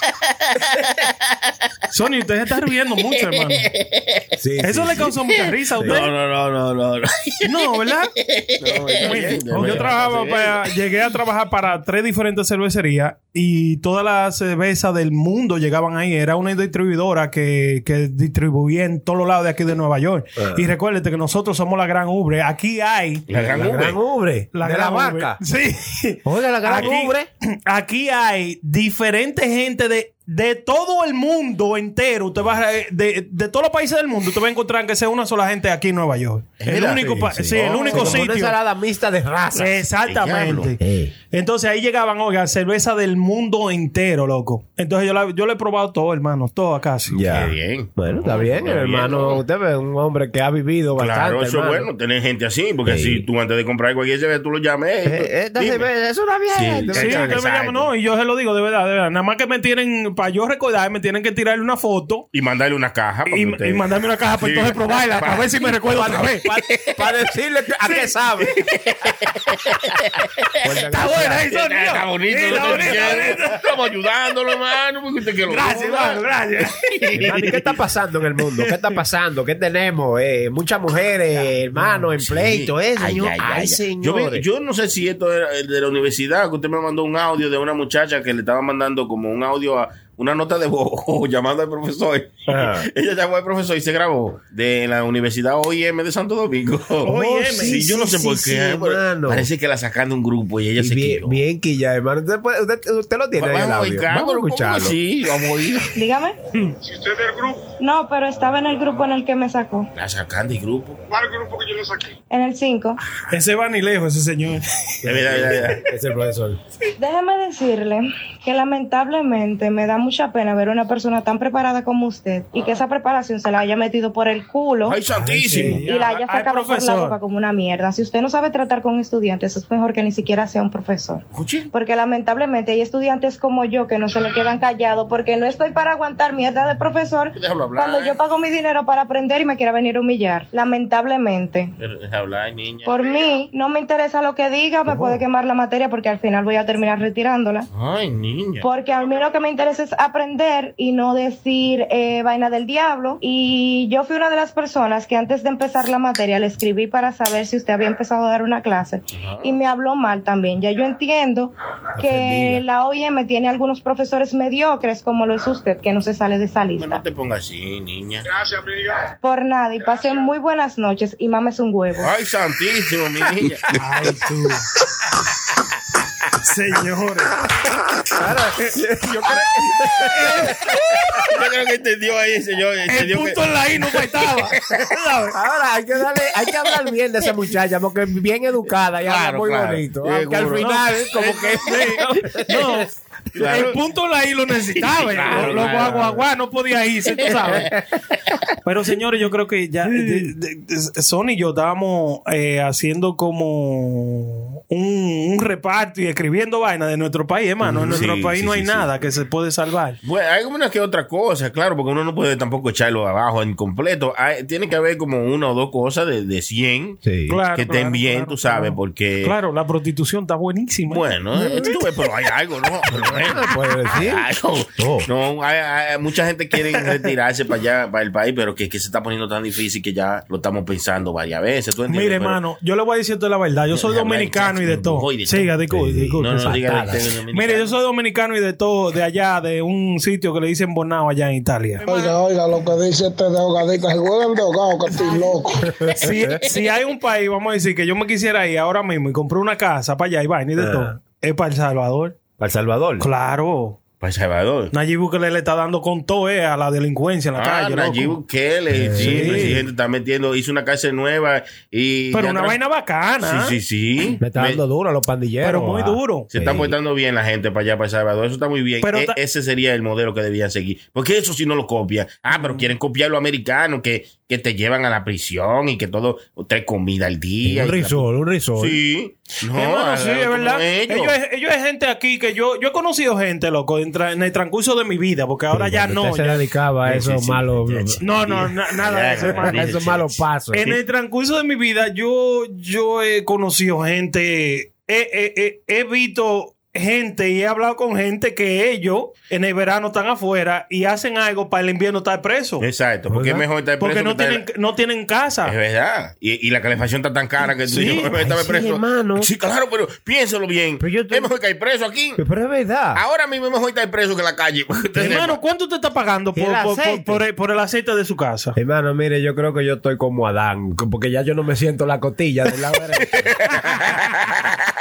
Sony, usted se está riendo mucho, hermano. Sí, Eso sí, le sí. causó mucha risa a usted. No, no, no, no, no. no. No, ¿verdad? no, yo no, trabajaba no, para, llegué a trabajar para tres diferentes cervecerías y todas las cervezas del mundo llegaban ahí. Era una distribuidora que, que distribuía en todos los lados de aquí de Nueva York. Y recuérdate que nosotros somos la Gran Ubre. Aquí hay La gran La gran V. ubre. la de la Gran Ubre. vaca. Sí. Oiga, la gran ubre. Aquí hay diferente gente de, de todo el mundo entero. Usted va a- de, de todos los países del mundo, usted va a encontrar que sea una sola gente aquí en Nueva York. El Mira, único, sí, pa- sí. sí, el Oh, único Como Una sitio. ensalada mixta de raza. Exactamente. Eh. Entonces ahí llegaban, oiga, cerveza del mundo entero, loco. Entonces yo la, yo la he probado todo, hermano, todo casi. Qué bien. Bueno, está bien, Está bien, hermano. ¿no? Usted es un hombre que ha vivido Claro, bastante. eso es hermano. bueno, tener gente así, porque Sí. si tú antes de comprar cualquier cerveza tú lo llames. Eh, eh, dime. dale, ve, eso está bien. Sí, Sí, Exacto, usted me exacto. llama, no, y yo se lo digo de verdad, de verdad. Nada más que me tienen, para yo recordar, me tienen que tirarle una foto Y mandarle una caja. para y, que usted- y mandarme una caja para Sí. entonces probarla, para ver si me recuerdo otra vez. Para decirle que- a qué sabe. Está buena, ahí, Está, Sony, ¿no? está bonito. Sí, lo está que bonito, hicieron. bonito. Estamos ayudándolo, hermano. porque usted que lo Gracias, duda. hermano, gracias. Hermano, ¿y ¿Qué está pasando en el mundo? ¿Qué está pasando? ¿Qué tenemos? Eh, muchas mujeres, hermanos, en Sí. pleito. Eh, Ay, señor. Ay, ay, ay, ay. Yo, señores. vi- yo no sé si esto era el de la universidad, que usted me mandó un audio de una muchacha que le estaba mandando como un audio a una nota de voz llamando al profesor. Ella llamó al profesor y se grabó de la Universidad OIM de Santo Domingo. OIM. Sí, yo no Oh, sí, sé por sí, qué. pero hermano. parece que la sacan de un grupo y ella Y se bien, quitó. bien que ya, hermano. Usted, puede- usted- usted lo tiene ahí el Vamos a audio. ubicar, Vamos a pero ¿cómo escucharlo. así? Vamos a oír. Dígame. No, pero estaba en el grupo en el que me sacó, La sacan del grupo. en el 5. Ese va ni lejos, ese señor. Ya, ya, ya, ya. Es el profesor. Déjeme decirle que lamentablemente me da mucha pena ver a una persona tan preparada como usted y que esa preparación se la haya metido por el culo ¡Ay, santísimo! y la haya Ay, sacado por la Ah, profesor. boca como una mierda. Si usted no sabe tratar con estudiantes, es mejor que ni siquiera sea un profesor. Porque lamentablemente hay estudiantes como yo que no se le quedan callados porque no estoy para aguantar mierda de profesor Déjalo hablar. cuando yo pago mi dinero para aprender y me quiera venir a humillar. Lamentablemente. Pero deja hablar, niña. Por mí, no me interesa lo que diga, me puede quemar la materia porque al final voy a terminar retirándola. Ay, niña. Porque a mí lo que me interesa es aprender y no decir eh, vaina del diablo. Y yo fui una de las personas que antes de empezar la materia le escribí para saber si usted había empezado a dar una clase. Y me habló mal también. Ya yo entiendo que la OIM tiene algunos profesores mediocres como lo es usted, que no se sale de esa No lista. te pongas así, niña. Por nada, y pasen muy buenas noches y mames un huevo. Ay, santísimo, mi niña. Ay, tú. Señores. Yo creo que entendió ahí, señor. El Entendió que... punto en la I no faltaba. Ahora hay que darle, hay que hablar bien de esa muchacha, porque es bien educada y habla Claro, muy claro. bonito. Seguro. Aunque al final, como que No. Claro. El punto en la I lo necesitaba. Sí, claro, Lo- lo claro. guaguaguá no podía irse, tú sabes. Pero señores, yo creo que ya de- de- de- Sony y yo estábamos eh, haciendo como un, un reparto y escribiendo vaina de nuestro país, hermano. En Mm, nuestro sí, país sí, no sí, hay sí. nada que se puede salvar. Bueno, hay una que otra cosa, claro, porque uno no puede tampoco echarlo abajo en completo. Hay- tiene que haber como una o dos cosas de, de 100 Claro, que estén claro, bien, claro, tú sabes, claro. porque... Claro, la prostitución está buenísima. Bueno, eh, tú ves, pero hay algo, ¿no? Pero, eh, puede hay decir. algo. No, hay- hay- mucha gente quiere retirarse para allá, para el país, pero que, que se está poniendo tan difícil que ya lo estamos pensando varias veces. ¿tú entiendes? Mire, Pero- hermano, yo le voy a decir toda la verdad. Yo soy Habla, dominicano y de chacho, todo. voy de Sí, todo. disculpe, Sí. disculpe, No, no, no diga fatal. que usted es dominicano. Mire, yo soy dominicano y de todo, de allá, de un sitio que le dicen Bonao allá en Italia. Oiga, oiga, lo que dice este de hogadita, se juegan de hogado, que estoy loco. si, si hay un país, vamos a decir, que yo me quisiera ir ahora mismo y compré una casa para allá y vaina y de Ah. todo, es para El Salvador. Para El Salvador. Claro. Para El Salvador. Nayib Bukele le está dando con todo eh, a la delincuencia en la Ah, calle. Nayib loco. Bukele, sí, Sí. el presidente está metiendo, hizo una cárcel nueva y... Pero ya una tra- vaina bacana. Sí, sí, sí. Me está Me- dando duro a los pandilleros. Pero muy ah. duro. Se está Sí. portando bien la gente para allá, para El Salvador. Eso está muy bien. Pero E- ta- ese sería el modelo que debían seguir. Porque eso sí no lo copia. Ah, Mm. pero quieren copiar lo americano, que, que te llevan a la prisión y que todo, tres comida al día. Un y la- risol, un risol. Sí. No, Hermano, sí, hagan es como verdad. ellos. Ellos, es- ellos es gente aquí que yo, yo he conocido gente, loco, en, tra- en el transcurso de mi vida, porque ahora ya Cuando no. usted se ya- dedicaba a Sí, sí, esos sí. malos, No, no, na- nada de eso, Ya, hermano. a esos malos pasos. En el transcurso de mi vida, yo, yo he conocido gente he, he- he- he visto gente y he hablado con gente que ellos en el verano están afuera y hacen algo para el invierno estar preso. Exacto, porque es mejor estar preso Porque que no estar- tienen, no tienen casa. Es verdad. Y, y la calefacción está tan cara que tú Sí. dices, "Mejor Ay, estarme sí, preso. hermano. Sí, claro, pero piénsalo bien. Es mejor que hay preso aquí. Pero es verdad. Ahora mismo es mejor estar preso que en la calle. Hermano, ¿cuánto te está pagando por, El por- por- aceite. por el, por el aceite de su casa? Hermano, mire, yo creo que yo estoy como Adán, porque ya yo no me siento la cotilla del lado derecho.